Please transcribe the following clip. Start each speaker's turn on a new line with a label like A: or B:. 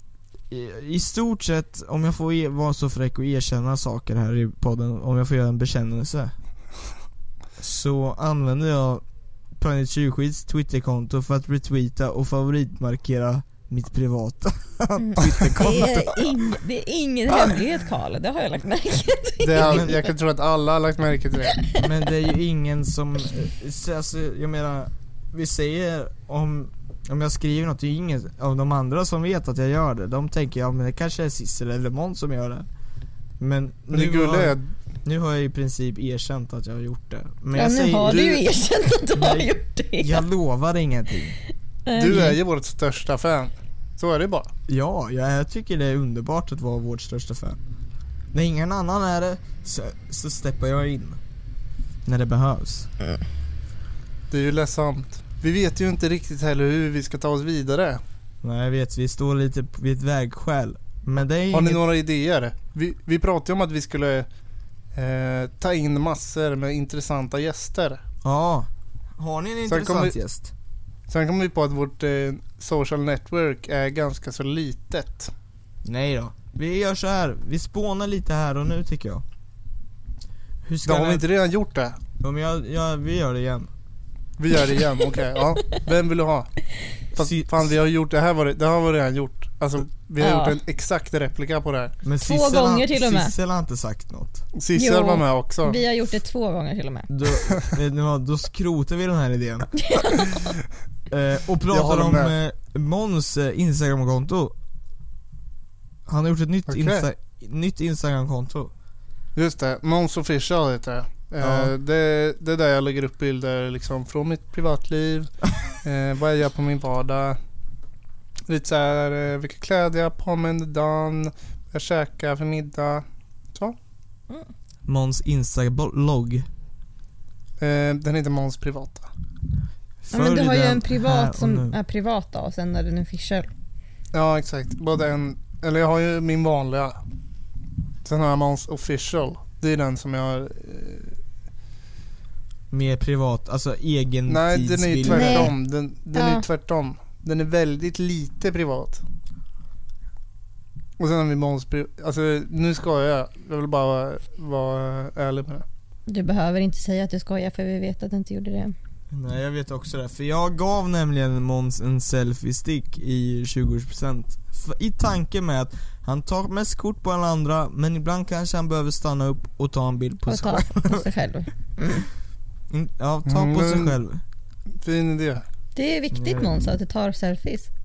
A: I, I stort sett, om jag får e- vara så fräck och erkänna saker här i podden, om jag får göra en bekännelse. Så använder jag Planet Tjurskits Twitterkonto för att retweeta och favoritmarkera mitt privata.
B: Mm. Det är, ing, det är ingen hemlighet Karl, det har jag lagt märke till.
C: Det är, jag kan tro att alla har lagt märke till det.
A: Men det är ju ingen som, eh, så- alltså, jag menar, vi säger om, om jag skriver något, det är ju ingen av de andra som vet att jag gör det. De tänker ja men det kanske är Sissel eller Måns som gör det. Men,
C: Men det
A: nu, har,
C: gulliga är att
A: nu har jag i princip erkänt att jag har gjort det. Men
B: Ja,
A: jag
B: nu
A: säger,
B: har du ju
C: du-
B: erkänt att du har
A: Nej.
B: gjort det. Eh,
A: jag lovar ingenting.
C: du är ju vårt största fan. Så är det bara.
A: Ja, jag, jag tycker det är underbart att vara vårt största fan. När ingen annan är det, så, så steppar jag in. När det behövs.
C: Det är ju ledsamt. Vi vet ju inte riktigt heller hur vi ska ta oss vidare.
A: Nej jag vet, vi står lite vid ett vägskäl. Men det är
C: Har ni
A: inget-
C: några idéer? Vi, vi pratade ju om att vi skulle eh, ta in massor med intressanta gäster.
A: Ja. Har ni en intressant
C: kommer-
A: gäst?
C: Sen kom vi på att vårt eh, social network är ganska så litet.
A: Nej då. Vi gör så här. vi spånar lite här och nu tycker jag. Hur ska
C: Då har
A: ni...
C: vi inte redan gjort det?
A: Ja, men jag, jag, vi gör det igen.
C: Vi gör det igen, okej. ja. Vem vill du ha? Fast
A: Sy-
C: fan vi har gjort, det här var det, det här var redan gjort. Alltså vi har
B: Ja.
C: gjort en exakt replika på det här.
A: Men
B: Två
A: Sissel har-
B: gånger till och med.
A: Sissel har inte sagt något.
C: Sissel
B: Jo.
C: var med också.
B: Vi har gjort det två gånger till och med.
A: Då, vet ni vad, då skrotar vi den här idén. eh, och
C: Jag
A: pratar
C: håller
A: om
C: med.
A: eh, Måns eh, instagramkonto. Han har gjort ett nytt,
C: Okej.
A: insta- nytt instagramkonto.
C: Just det, Måns Official heter det. Eh,
A: Ja.
C: det. Det är där jag lägger upp bilder liksom från mitt privatliv, eh, vad jag gör på min vardag. Lite så här, eh, vilka kläder jag har på mig under dagen, vad jag käkar för middag.
A: Måns instablogg.
C: Eh, den heter Måns Privata.
B: Ja, men du
A: Följ
B: har ju
A: den
B: en
A: här
B: privat
A: och
B: som
A: nu.
B: är privat då, och sen är den official.
C: Ja exakt, både en, eller jag har ju min vanliga. Sen har jag Måns Official. Det är den som jag har... Eh,
A: Mer privat, alltså egen
C: nej, den är ju
A: tidsbild.
B: Nej.
C: tvärtom. Den, den är
B: Ja.
C: ju tvärtom. Den är väldigt lite privat. Och sen har vi Måns pri- Alltså nu ska jag. Jag vill bara vara, vara ärlig med det.
B: Du behöver inte säga att du skojar för vi vet att du inte gjorde det.
A: Nej jag vet också det, för jag gav nämligen Måns en selfie-stick i 20% F- I tanken med att han tar mest kort på alla andra, men ibland kanske han behöver stanna upp och ta en bild på
B: Och
A: sig
B: ta
A: själv
B: på sig själv.
A: Mm, Ja, ta på
C: Mm.
A: sig själv
C: Fin idé.
B: Det är viktigt
A: Mm.
B: Måns att du tar selfies.